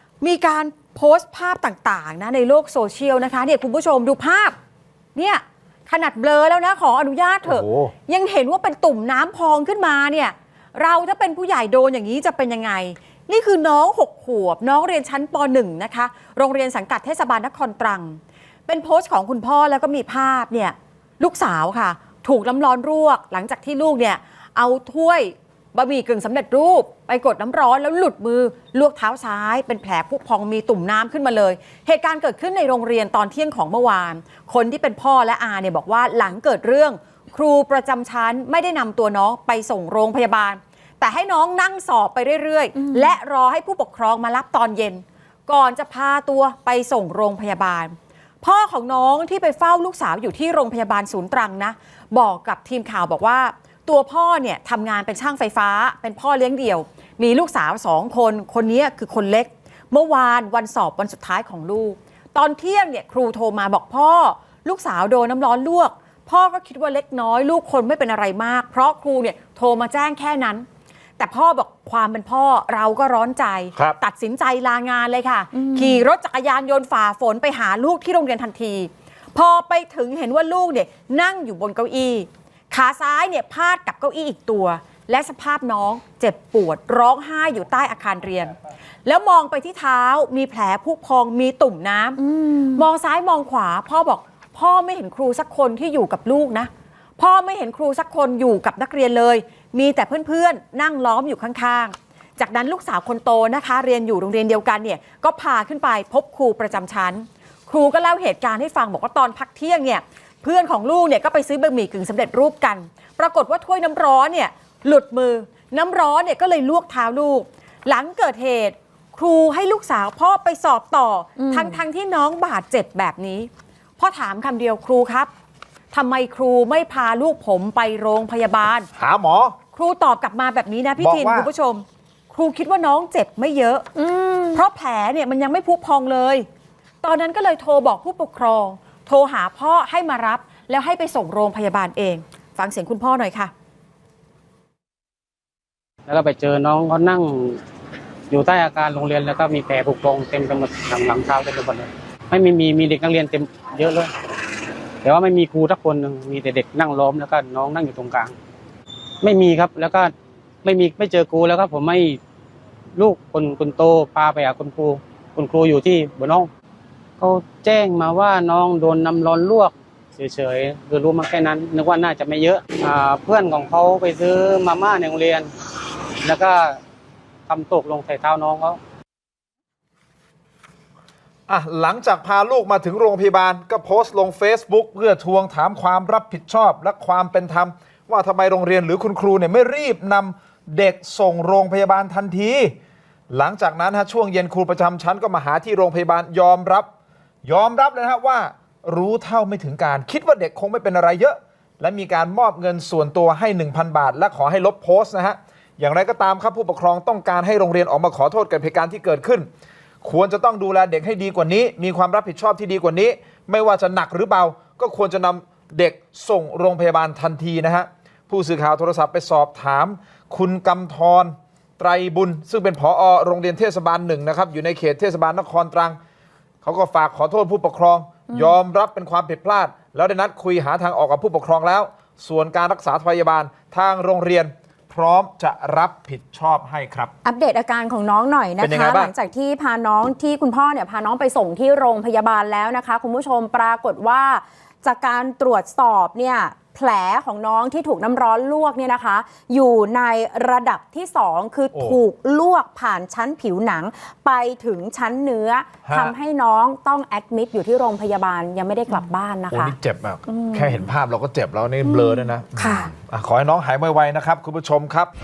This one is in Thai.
มีการโพสต์ภาพต่างๆนะในโลกโซเชียลนะคะเนี่ยคุณผู้ชมดูภาพเนี่ยขนาดเบลอแล้วนะขออนุญาตเถอะ โอ้โห ยังเห็นว่าเป็นตุ่มน้ำพองขึ้นมาเนี่ยเราถ้าเป็นผู้ใหญ่โดนอย่างนี้จะเป็นยังไง นี่คือน้อง6ขวบ น้องเรียนชั้นป .1 นะคะ โรงเรียนสังกัดเทศบาลนครตรัง เป็นโพสต์ของคุณพ่อแล้วก็มีภาพเนี่ยลูกสาวค่ะ ถูกน้ำร้อนรวก หลังจากที่ลูกเนี่ยเอาถ้วยบะหมี่กึ่งสำเร็จรูป ไปกดน้ำร้อนแล้วหลุดมือลวกเท้าซ้าย เป็นแผลพุพองมีตุ่มน้ำขึ้นมาเลย เหตุการณ์เกิดขึ้นในโรงเรียนตอนเที่ยงของเมื่อวาน คนที่เป็นพ่อและอาเนี่ยบอกว่าหลังเกิดเรื่อง ครูประจำชั้นไม่ได้นำตัวน้องไปส่งโรงพยาบาล แต่ให้น้องนั่งสอบไปเรื่อยๆ และรอให้ผู้ปกครองมารับตอนเย็น ก่อนจะพาตัวไปส่งโรงพยาบาล พ่อของน้องที่ไปเฝ้าลูกสาวอยู่ที่โรงพยาบาลศูนย์ตรังนะ บอกกับทีมข่าวบอกว่า ตัวพ่อเนี่ยทำงานเป็นช่างไฟฟ้า เป็นพ่อเลี้ยงเดี่ยว มีลูกสาวสองคน คนนี้คือคนเล็ก เมื่อวานวันสอบวันสุดท้ายของลูก ตอนเที่ยงเนี่ยครูโทรมาบอกพ่อ ลูกสาวโดนน้ำร้อนลวก พ่อก็คิดว่าเล็กน้อย ลูกคนไม่เป็นอะไรมาก เพราะครูเนี่ยโทรมาแจ้งแค่นั้น แต่พ่อบอกความเป็นพ่อเราก็ร้อนใจ ครับ ตัดสินใจลางานเลยค่ะ ขี่รถจักรยานยนต์ฝ่าฝนไปหาลูกที่โรงเรียนทันที พอไปถึงเห็นว่าลูกเนี่ยนั่งอยู่บนเก้าอี้ ขาซ้ายเนี่ยพาดกับเก้าอี้อีกตัว และสภาพน้องเจ็บปวดร้องไห้อยู่ใต้อาคารเรียน แล้วมองไปที่เท้ามีแผลพุพองมีตุ่มน้ำมองซ้ายมองขวา พ่อบอกพ่อไม่เห็นครูสักคนที่อยู่กับลูกนะ พ่อไม่เห็นครูสักคนอยู่กับนักเรียนเลย มีแต่เพื่อนๆ นั่งล้อมอยู่ข้างๆ จากนั้นลูกสาวคนโตนะคะ เรียนอยู่โรงเรียนเดียวกันเนี่ยก็พาขึ้นไปพบครูประจำชั้น ครูก็เล่าเหตุการณ์ให้ฟังบอกว่าตอนพักเที่ยงเนี่ยเพื่อนของลูกเนี่ยก็ไปซื้อบะหมี่กึ่งสำเร็จรูปกัน ปรากฏว่าถ้วยน้ำร้อนเนี่ยหลุดมือ น้ำร้อนเนี่ยก็เลยลวกเท้าลูก หลังเกิดเหตุ ครูให้ลูกสาวพ่อไปสอบต่ออทั้งทั้งๆที่น้องบาดเจ็บแบบนี้ พ่อถามคำเดียวครูครับ ทำไมครูไม่พาลูกผมไปโรงพยาบาล หาหมอ ครูตอบกลับมาแบบนี้นะพี่บอกทินว่า คุณผู้ชม ครูคิดว่าน้องเจ็บไม่เยอะเพราะแผลเนี่ยมันยังไม่พุพองเลย ตอนนั้นก็เลยโทรบอกผู้ปกครอง โทรหาพ่อให้มารับ แล้วให้ไปส่งโรงพยาบาลเอง ฟังเสียงคุณพ่อหน่อยค่ะ แล้วก็ไปเจอน้องเขานั่งอยู่ใต้อาคารโรงเรียนแล้วก็มีแผลผุพองเต็มไปหมดหลังหลังเท้าเต็มไปหมดเลยไม่มีมีมีเด็กนักเรียนเต็มเยอะเลย แต่ว่าไม่มีครูสักคนหนึ่งมีแต่เด็กนั่งล้อมแล้วก็น้องนั่งอยู่ตรงกลาง ไม่มีครับแล้วก็ไม่มีไม่เจอครูแล้วก็ผมไม่ลูกคนคนโตพาไปหาคุณครูคุณครูอยู่ที่บนห้องเขาแจ้งมาว่าน้องโดนน้ำร้อนลวกเฉยๆคือรู้มาแค่นั้นนึกว่าน่าจะไม่เยอะอ่าเพื่อนของเขาไปซื้อมาม่าในโรงเรียน แล้วก็ทำตกลงใส่เท้าน้องเขา อะหลังจากพาลูกมาถึงโรงพยาบาล ก็โพสต์ลง Facebook เพื่อทวงถามความรับผิดชอบและความเป็นธรรม ว่าทำไมโรงเรียนหรือคุณครูเนี่ยไม่รีบนำเด็กส่งโรงพยาบาลทันที หลังจากนั้นฮะช่วงเย็นครูประจำชั้นก็มาหาที่โรงพยาบาลยอมรับ ยอมรับเลยนะฮะว่า รู้เท่าไม่ถึงการ คิดว่าเด็กคงไม่เป็นอะไรเยอะ และมีการมอบเงินส่วนตัวให้ 1,000 บาท และขอให้ลบโพสต์นะฮะอย่างไรก็ตามครับผู้ปกครองต้องการให้โรงเรียนออกมาขอโทษกับเหตุการณ์ที่เกิดขึ้น ควรจะต้องดูแลเด็กให้ดีกว่านี้ มีความรับผิดชอบที่ดีกว่านี้ ไม่ว่าจะหนักหรือเบา ก็ควรจะนำเด็กส่งโรงพยาบาลทันทีนะฮะผู้สื่อข่าวโทรศัพท์ไปสอบถาม คุณกำธรไตรบุญ ซึ่งเป็นผอโรงเรียนเทศบาลหนึ่งนะครับ อยู่ในเขตเทศบาลนครตรัง เขาก็ฝากขอโทษผู้ปกครอง ยอมรับเป็นความผิดพลาด แล้วได้นัดคุยหาทางออกกับผู้ปกครองแล้ว ส่วนการรักษาพยาบาลทางโรงเรียน ร้อมจะรับผิดชอบให้ครับ อัปเดตอาการของน้องหน่อยนะเป็นยังไงคะ บ้าง หลังจากที่พาน้องที่คุณพ่อเนี่ยพาน้องไปส่งที่โรงพยาบาลแล้วนะคะ คุณผู้ชมปรากฏว่า จากการตรวจสอบเนี่ย แผแผลของน้องที่ถูกน้ำร้อนลวกเนี่ยนะคะ อยู่ในระดับที่ 2 คือโอ้ถูกลวกผ่านชั้นผิวหนัง ไปถึงชั้นเนื้อฮะ ทำให้น้องต้องแอดมิดอยู่ที่โรงพยาบาลยังไม่ได้กลับบ้านนะโอ้คะ นี่เจ็บอะแค่เห็นภาพเราก็เจ็บแล้วนี่เบลอด้วยนะค่ะ อะขอให้น้องหายไวๆนะครับ คุณผู้ชมครับ